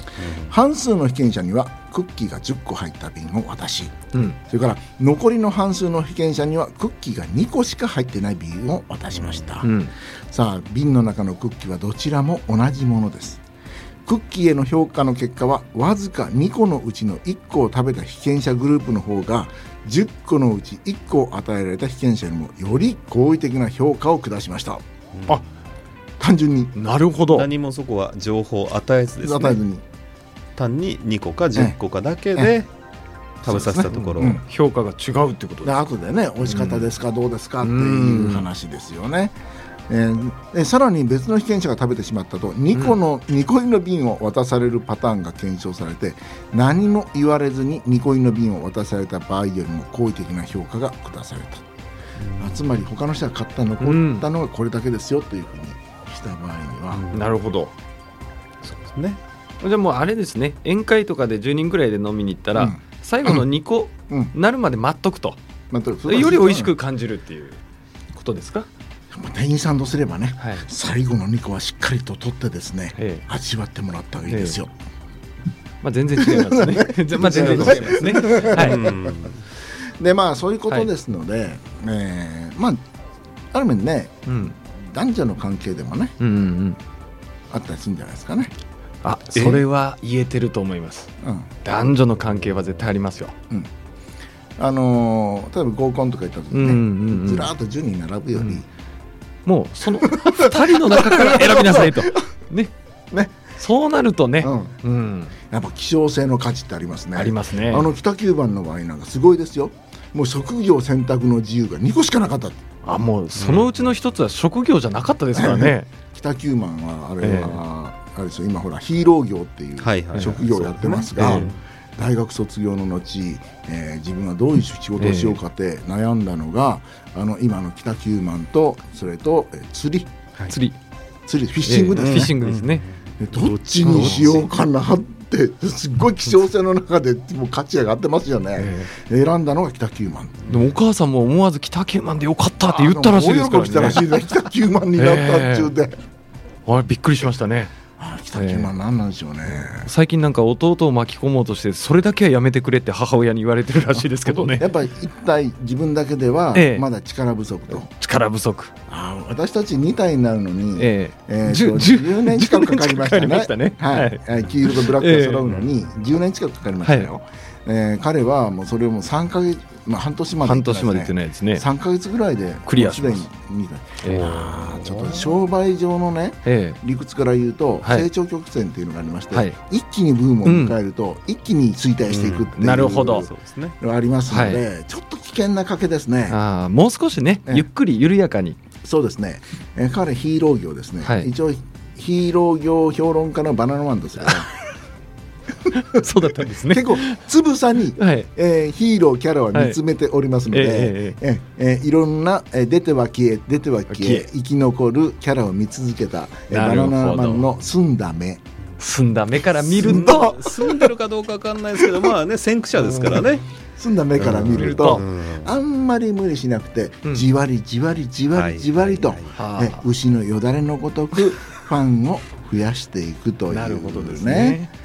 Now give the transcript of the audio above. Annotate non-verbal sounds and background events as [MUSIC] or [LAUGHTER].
半数の被験者にはクッキーが10個入った瓶を渡しう。うん。それから残りの半数の被験者にはクッキーが2個しか入ってない瓶を渡しました、うん。さあ瓶の中のクッキーはどちらも同じものですクッキーへの評価の結果はわずか2個のうちの1個を食べた被験者グループの方が10個のうち1個を与えられた被験者よりもより好意的な評価を下しましたうんあ単純になるほど。何もそこは情報を与えずです与えねずに単に2個か10個かだけえで食べさせたところ、そうですね評価が違うってことでです。後でね美味しかったですか、どうですかっていう話ですよね、えーでさらに別の被験者が食べてしまったと2個の、2個入りの瓶を渡されるパターンが検証されて何も言われずに2個入りの瓶を渡された場合よりも好意的な評価が下された、あつまり他の人が買った残ったのがこれだけですよというふうにした場合には、なるほど。そうですねじゃあもうあれですね。宴会とかで10人くらいで飲みに行ったら、うん最後の2個うんなるまで待っとくと、まあより美味しく感じるっていうことですか。まあ店員さんとすればねはい。最後の2個はしっかりと取ってですねええ味わってもらった方がいいですよ、まあ全然違いますね。まあ [LAUGHS] 全然違いますね。はうんでまあそういうことですので、えーまあある面ねい。うん。男女の関係でもねうんうんうん。あったりするんじゃないですかね。あ、えそれは言えてると思います。うん男女の関係は絶対ありますよ。あのー例えば合コンとか行った時うんにうんうねんずらーっと10人並ぶより、もうその二人の中から選びな [LAUGHS] さいと。ね。ねそうなるとねう。んうん。やっぱ希少性の価値ってありますね。ありますね。あの北九番の場合なんかすごいですよ。もう職業選択の自由が2個しかなかったってあ、もうそのうちの一つは職業じゃなかったですからね。北九番はあれええは、あれですよ今ほらヒーロー業っていうはいはいはい職業をやってますが、そうですね大学卒業の後、えー自分はどういう仕事をしようかって悩んだのが、あの今の北九万とそれと、えー釣りはい釣り。釣りフィッシングですええねフィッシングですね。でどっちにしようかなってすっごい希少性の中でもう価値上がってますよね、え選んだのが北九万えでもお母さんも思わず北九万でよかったって言ったらしいですから大喜びしたらねし。いね北九万になったっちゅうで、あれびっくりしましたね。あ北九万何なんでしょうね、最近なんか弟を巻き込もうとしてそれだけはやめてくれって母親に言われてるらしいですけどね [LAUGHS] やっぱり一体自分だけではええまだ力不足と、力不足、あー私たち2体になるのに、えええーと10 10年近くかかりましたね10年近くかかりましたはいねえー黄色とブラックが揃うのに10年近くかかりましたよ、えー彼はもうそれをもう3か月、まあ、半年まで半年までいってねないですね、 3か月ぐらいでクリアしますもうすでに見たえあーちょっと商売上のねええ理屈から言うと、はい成長曲線っていうのがありまして、はい一気にブームを迎えると、一気に衰退していくっていう、うんなるほどそうですね。ありますので、ちょっと危険な賭けですね。ああもう少しね、ええゆっくり緩や [LAUGHS] かに、そうですね。えー彼ヒーロー業ですね。はい一応ヒーロー業評論家のバナナマンですよね。そうだったんですね。結構つぶさに、はい、えーヒーローキャラは見つめておりますので。ええええええええーいろんな、えー出ては消え出ては消え消え生き残るキャラを見続けた、えーなバるナほどナマンの澄んだ目澄んだ目から見澄るんだと、まあ住んでるかどうかわかんないですけど、まあね、先駆者ですからね。澄んだ目から見るうと、んあんまり無理しなくて、うんじわりじわりじわりじわりと、はいはいはいあね、あ牛のよだれのごと [LAUGHS] くファンを増やしていくという、ね、なるほどですね。